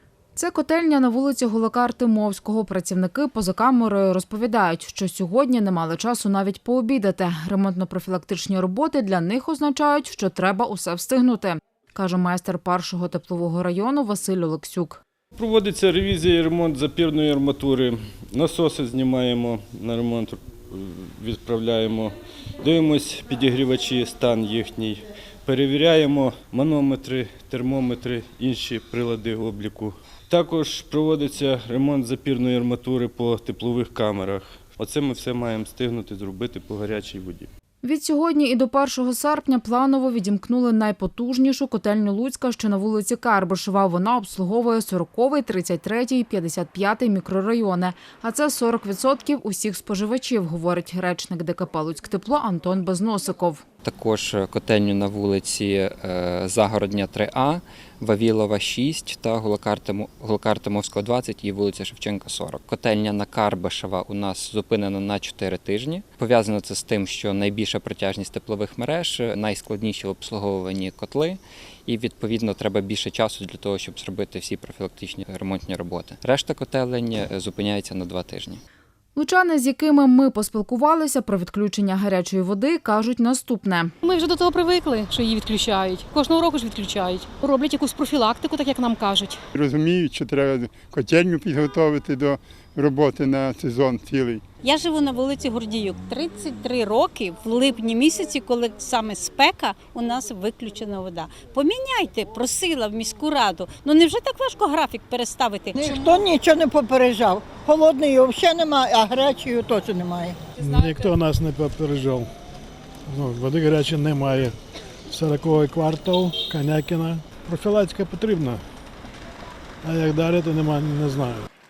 Це котельня на вулиці Гулака Артемовського. Працівники поза камерою розповідають, що сьогодні не мали часу навіть пообідати. Ремонтно-профілактичні роботи для них означають, що треба усе встигнути, каже майстер першого теплового району Василь Олексюк. Проводиться ревізія і ремонт запірної арматури. Насоси знімаємо на ремонт, відправляємо. Дивимось підігрівачі, стан їхній. Перевіряємо манометри, термометри, інші прилади обліку. Також проводиться ремонт запірної арматури по теплових камерах. Оце ми все маємо встигнути зробити по гарячій воді. Від сьогодні і до 1 серпня планово відімкнули найпотужнішу котельню Луцька, що на вулиці Карбишева. Вона обслуговує 40, 33 і 55 мікрорайони. А це 40% усіх споживачів, говорить речник ДКП «Луцьктепло» Антон Безносиков. Також котельню на вулиці е, Загородня 3А, Вавілова 6 та Гулакартемовського 20 і вулиця Шевченка 40. Котельня на Карбашева у нас зупинена на 4 тижні. Пов'язано це з тим, що найбільша протяжність теплових мереж, найскладніші в обслуговуванні котли, і відповідно треба більше часу для того, щоб зробити всі профілактичні ремонтні роботи. Решта котелень е, зупиняється на 2 тижні. Лучани, з якими ми поспілкувалися про відключення гарячої води, кажуть наступне. Ми вже до того привикли, що її відключають. Кожного року ж відключають. Роблять якусь профілактику, так як нам кажуть. Розуміють, що треба котельню підготовити до роботи на сезон цілий. Я живу на вулиці Гордіюк. 33 роки в липні місяці, коли саме спека, у нас виключена вода. Поміняйте, просила в міську раду. Ну невже так важко графік переставити? Ніхто нічого не попереджав. Холодної взагалі немає, а гарячої точно немає. Ніхто нас не попереджав. Ну, води гарячої немає. 40 квартал, Канякіна. Профілактика потрібна. А як далі, то нема, не знаю.